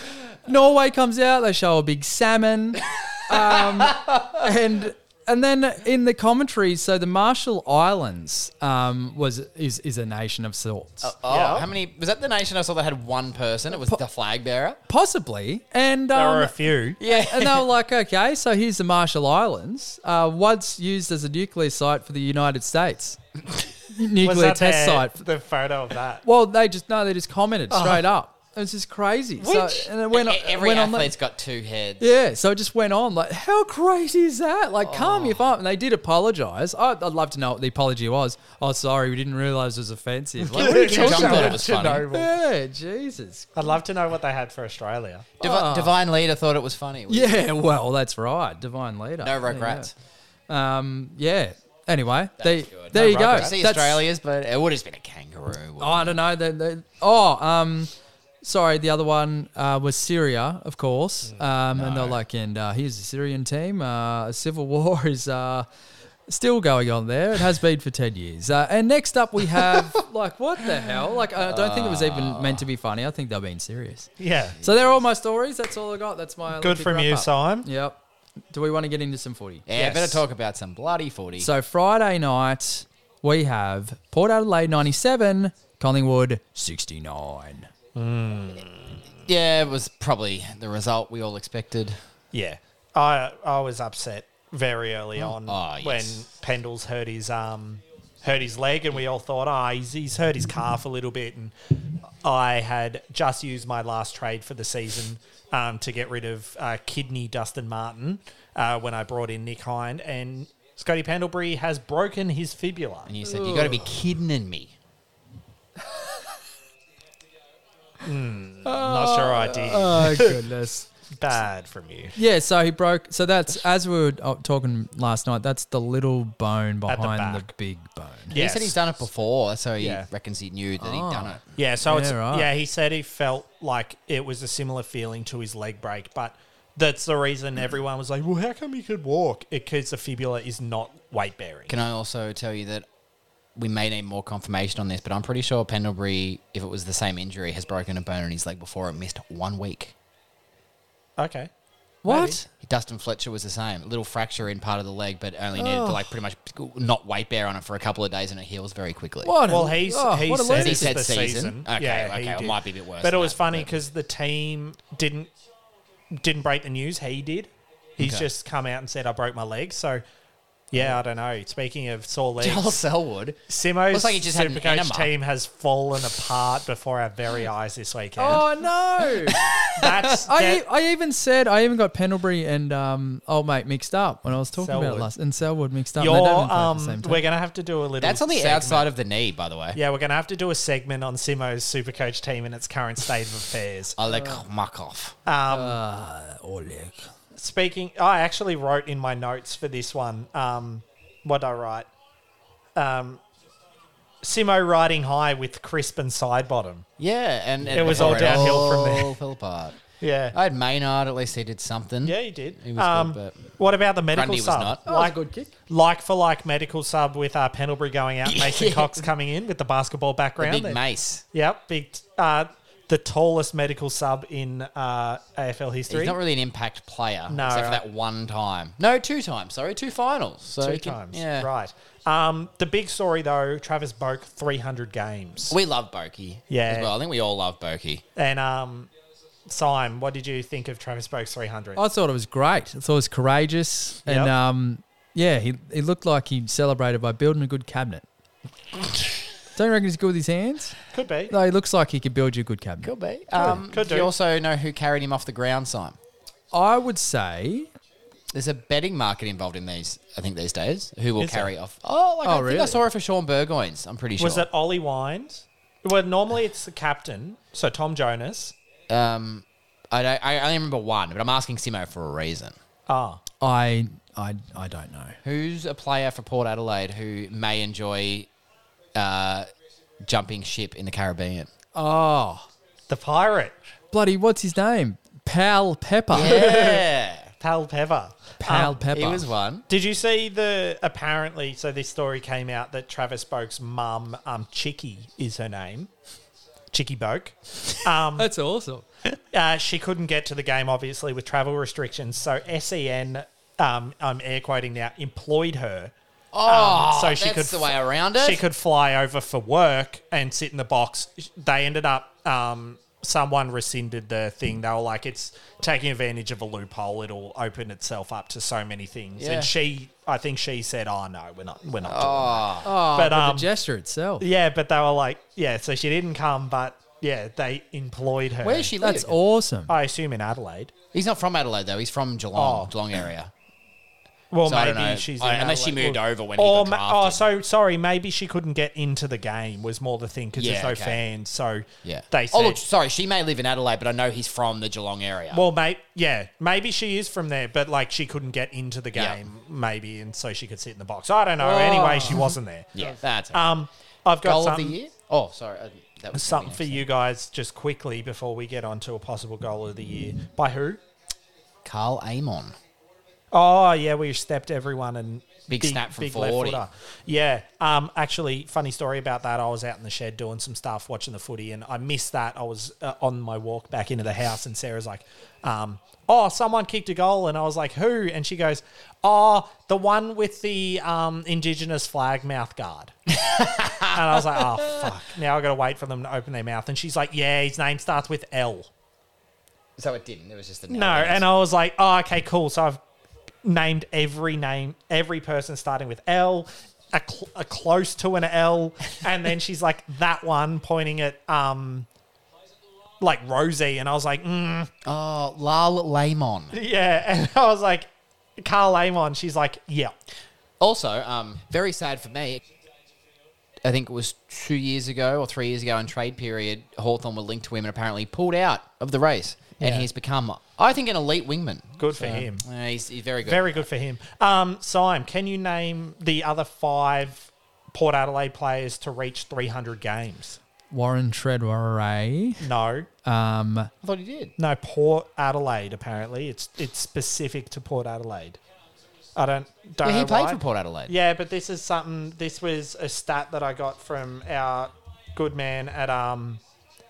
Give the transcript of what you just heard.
Norway comes out, they show a big salmon, um, and. And then in the commentary, so the Marshall Islands um, was is, is a nation of sorts. Oh, how many was that the nation I saw that had one person? It was the flag bearer. Possibly. And there were um, a few. Yeah. and they were like, okay, so here's the Marshall Islands, uh, once used as a nuclear site for the United States, Was nuclear that test their- site. The photo of that. Well, they just no, they just commented straight up. It was just crazy. Oh. Which- so and it went on, E-, every went on like- athlete's got two heads. yeah, so it just went on like, how crazy is that? Like, Oh. calm your farm. And they did apologize. I'd, I'd love to know what the apology was. Oh, sorry, we didn't realize it was offensive. Like, what are you Kim Jong talking thought about? it was funny. Yeah, Jesus. I'd love to know what they had for Australia. Divi- Divine leader thought it was funny. Yeah, well, that's right. Divine leader. No There you go. regrets. Um, yeah. Anyway, they, good. there No you go. I see That's- Australia's, but it would have been a kangaroo. Oh, I don't know. They, they, oh, um, sorry. The other one uh, was Syria, of course. Um, And they're like, and uh, here's the Syrian team. Uh, a civil war is uh, still going on there. It has been for 10 years. Uh, and next up, we have, like, what the hell? Like, I don't think it was even meant to be funny. I think they're being serious. Yeah. So they're all my stories. That's all I got. That's my. Good Olympic from you, wrap-up. Simon. Yep. Do we want to get into some footy? yeah, yes. better talk about some bloody footy. So Friday night we have Port Adelaide 97, Collingwood 69. Yeah, it was probably the result we all expected. Yeah. I I was upset very early on Ah, yes. when Pendles hurt his um hurt his leg and we all thought, ah, he's, he's hurt his calf a little bit and I had just used my last trade for the season um, to get rid of uh, kidney Dustin Martin uh, when I brought in Nick Hind and Scotty Pendlebury has broken his fibula. And you said, you got to be kidding me. Not sure I did. Oh goodness. Bad from you. yeah, so he broke so that's as we were uh, talking last night, that's the little bone the behind the, back. big bone. He said he's done it before, so he Yeah. Oh. reckons he knew that he'd done it. Yeah, so it's Yeah, right. yeah. He said he felt like it was a similar feeling to his leg break, but that's the reason everyone was like, "Well, how come he could walk?" Because the fibula is not weight bearing. Can I also tell you that we may need more confirmation on this, but I'm pretty sure Pendlebury, if it was the same injury, has broken a bone in his leg before and missed one week. Okay. What? Dustin Fletcher was the same. A little fracture in part of the leg, but only needed to like pretty much not weight bear on it for a couple of days, and it heals very quickly. What? a- Well, he's, oh, he what a said loser. He this said is the season. season. Okay, okay, he well, it did. might be a bit worse But it than was that, funny but- because the team didn't didn't break the news. He did. He's Okay. just come out and said, "I broke my leg." So, yeah, I don't know. Speaking of sore legs, Joel Selwood. Simo's Looks like he just had an Supercoach enema. team has fallen apart before our very eyes this weekend. Oh no! That's I, e, that- I even said I even got Pendlebury and um old mate mixed up when I was talking about Selwood. it last and Selwood mixed up. and they don't even your play at the um. same time. We're gonna have to do a little. That's on the segment. outside of the knee, by the way. Yeah, we're gonna have to do a segment on Simo's Supercoach team and its current state of affairs. Oleg Makov. Ah. speaking i actually wrote in my notes for this one um, what did i write um, simo riding high with crisp and side bottom Yeah, and, and It was before all downhill from there. all fell apart. yeah I had Maynard. At least he did something. yeah you did He was um, good, but- what about the medical Grundy was sub not. Oh, That was a like, Oh, good kick. like for like medical sub with uh, pendlebury going out mason cox coming in with the basketball background Big there. Mace. yep big uh, the tallest medical sub in uh, afl history He's not really an impact player, No, except for right. that one time. No, two times. Sorry, two finals. So two he can- times Yeah, right um, the big story though travis boak 300 games We love Bokey. Yeah. as well. I think we all love Bokey. And um, Syme, what did you think of Travis Boak's 300? I thought it was great. I thought it was courageous, and Yep. um, yeah, he he looked like he celebrated by building a good cabinet. Don't you reckon he's good with his hands? Could be. No, he looks like he could build you a good cabinet. Could be. Um, Could do. do you also know who carried him off the ground, Simon? I would say There's a betting market involved in these, I think, these days. Who will Is carry off? Oh, like, I Oh, think I really? saw it for Sean Burgoynes. I'm pretty sure. Was it Ollie Wines? Well, normally it's the captain, so Tom Jonas. Um, I, don't, I only remember one, but I'm asking Simo for a reason. Ah, I I I don't know. Who's a player for Port Adelaide who may enjoy uh, jumping ship in the Caribbean? Oh, the pirate, bloody what's his name? Pal Pepper. Yeah, Pal Pepper. Pal Um, Pepper. he was one. Did you see the apparently? So this story came out that Travis Boak's mum, um, Chicky, is her name. Chicky Boak. Um, That's awesome. Uh, she couldn't get to the game, obviously, with travel restrictions. So SEN, um, I'm air quoting now, employed her. Oh, so she that's could the way around it. She could fly over for work and sit in the box. They ended up. Um, someone rescinded the thing. They were like, "It's taking advantage of a loophole. It'll open itself up to so many things." Yeah. And she, I think she said, "Oh no, we're not. We're not doing that." Oh, But, but, um, the gesture itself. Yeah, but they were like, "Yeah." So she didn't come, but yeah, they employed her. Where's she? That's live? awesome. I assume in Adelaide. He's not from Adelaide though. He's from Geelong, Oh. Geelong area. Well, So I maybe don't know. she's Oh, in unless she Adelaide. moved Well, over when he or got ma- drafted. oh, so sorry. Maybe she couldn't get into the game. Was more the thing because Yeah, there's no okay. fans. So Yeah. they said. oh, look, sorry, she may live in Adelaide, but I know he's from the Geelong area. well, mate, yeah, maybe she is from there, but like she couldn't get into the Yeah. Oh. game, maybe, and so she could sit in the box. I don't know. Anyway, she wasn't there. yeah, that's all right. Um, I've got goal of the something, year. Oh, sorry, I- that was something for else. you guys just quickly before we get on to a possible goal of the year by who? Carl Amon. Oh yeah, we stepped everyone and Big snap from 40. Yeah. Um. Actually, funny story about that. I was out in the shed doing some stuff, watching the footy, and I missed that. I was uh, on my walk back into the house, and Sarah's like, um, "Oh, someone kicked a goal," and I was like, "Who?" And she goes, "Oh, the one with the um indigenous flag mouth guard." and I was like, "Oh fuck!" Now I got to wait for them to open their mouth, and she's like, "Yeah, his name starts with L." So it didn't. It was just a No, and I was like, oh, okay, cool. So I've named every name, every person starting with L, a, cl- a close to an L, and then she's like that one pointing at um, like Rosie, and I was like, mm, oh, Lal Lamon. yeah, and I was like, Carl Amon. She's like, yeah, Also, um, very sad for me. I think it was two years ago or three years ago in trade period, Hawthorn were linked to him and apparently pulled out of the race. And Yeah. he's become, I think, an elite wingman. Good for him. Yeah, he's, he's very good. very good for him. Um, Syme, can you name the other five Port Adelaide players to reach 300 games? Warren Treadway. No, Um, I thought he did. No, Port Adelaide. Apparently, it's it's specific to Port Adelaide. I don't don't. Yeah, he know played why. for Port Adelaide. Yeah, but this is something. This was a stat that I got from our good man at um